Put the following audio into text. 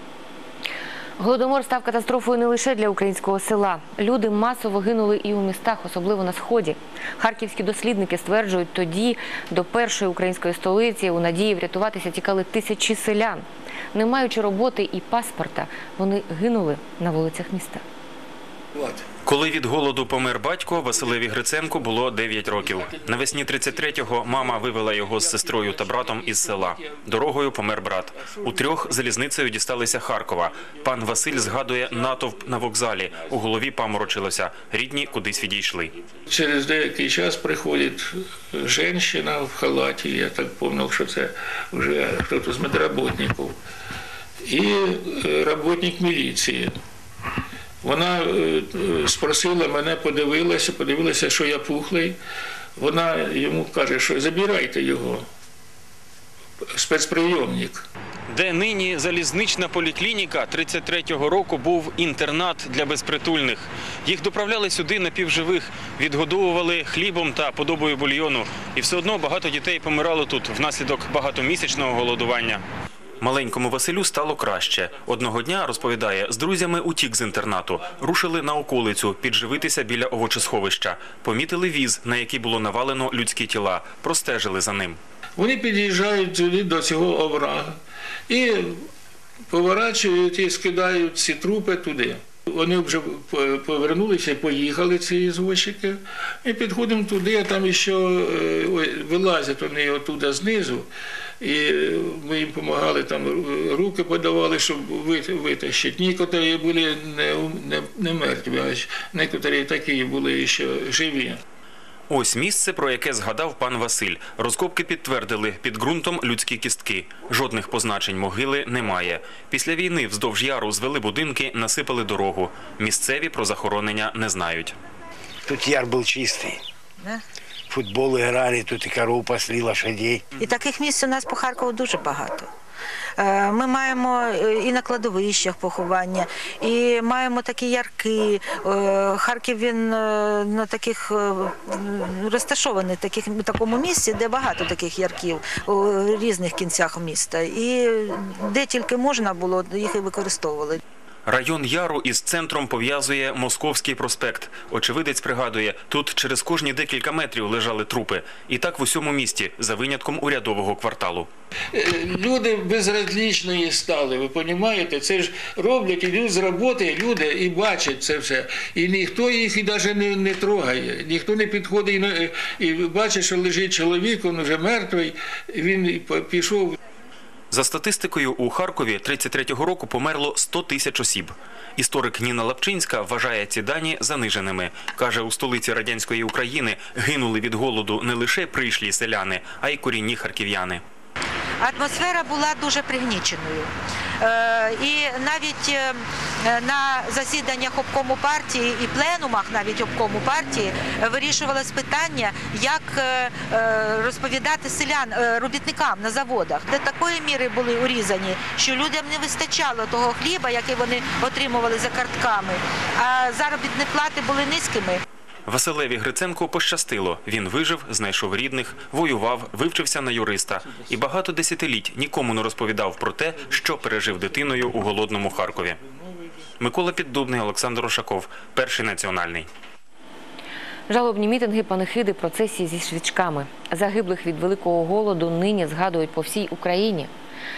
Голодомор став катастрофою не лише для українського села. Люди масово гинули і у містах, особливо на сході. Харківські дослідники стверджують, тоді до першої української столиці у надії врятуватися тікали тисячі селян. Не маючи роботи і паспорта, вони гинули на вулицях міста. Коли від голоду помер батько, Василеві Гриценку було 9 років. Навесні 33-го мама вивела його з сестрою та братом із села. Дорогою помер брат. У трьох залізницею дісталися Харкова. Пан Василь згадує натовп на вокзалі. У голові паморочилося. Рідні кудись відійшли. Через деякий час приходить жінка в халаті, я так зрозумів, що це вже хтось з медработників, і е, работник міліції. Вона е, е, спросила мене, подивилася, подивилася, що я пухлий. Вона йому каже, що забирайте його, спецприйомник. Де нині залізнична поліклініка 33-го року був інтернат для безпритульних. Їх доправляли сюди напівживих, відгодовували хлібом та подобою бульйону. І все одно багато дітей помирало тут внаслідок багатомісячного голодування. Маленькому Василю стало краще. Одного дня, розповідає, з друзями утік з інтернату. Рушили на околицю підживитися біля овочесховища. Помітили віз, на який було навалено людські тіла. Простежили за ним. Вони під'їжджають туди до цього оврага і поворачують і скидають ці трупи туди. Вони вже повернулися поїхали, ці ізвозчики. Ми підходимо туди, а там ще е, вилазять вони оттуда знизу. І е, ми їм допомагали, там е, руки подавали, щоб витащити. Некоторі були не, не, не мертві, а некоторі такі були ще живі. Ось місце, про яке згадав пан Василь. Розкопки підтвердили, під ґрунтом людські кістки. Жодних позначень могили немає. Після війни вздовж яру звели будинки, насипали дорогу. Місцеві про захоронення не знають. Тут яр был чистый. Футбол играли, тут и коров пасли, лошадей. І таких місць у нас по Харкову дуже багато. Е, Ми маємо е, і на кладовищах поховання, і маємо такі ярки. Е, Харків він на таких розташований таких, такому місці, де багато таких ярків у різних кінцях міста. І де тільки можна було, їх і використовували. Район Яру із центром пов'язує Московський проспект. Очевидець пригадує, тут через кожні декілька метрів лежали трупи. І так в усьому місті, за винятком урядового кварталу. Е, Люди безразлічної стали, ви розумієте? Це ж роблять, ідуть з роботи, люди і бачать це все. І ніхто їх і навіть не, не трогає, ніхто не підходить і, і бачить, що лежить чоловік, він вже мертвий, він пішов За статистикою, у Харкові 33-го року померло 100 тисяч осіб. Історик Ніна Лапчинська вважає ці дані заниженими. Каже, у столиці радянської України гинули від голоду не лише прийшлі селяни, а й корінні харків'яни. Атмосфера була дуже пригніченою. Е, І навіть е, на засіданнях обкому партії і пленумах навіть обкому партії вирішувалось питання, як е, розповідати селян робітникам на заводах, де такої міри були урізані, що людям не вистачало того хліба, який вони отримували за картками, а заробітні плати були низькими. Василеві Гриценко пощастило. Він вижив, знайшов рідних, воював, вивчився на юриста і багато десятиліть нікому не розповідав про те, що пережив дитиною у голодному Харкові. Микола Піддубний, Олександр Ошаков, перший національний. Жалобні мітинги, панихиди, процесії зі свічками. Загиблих від великого голоду нині згадують по всій Україні.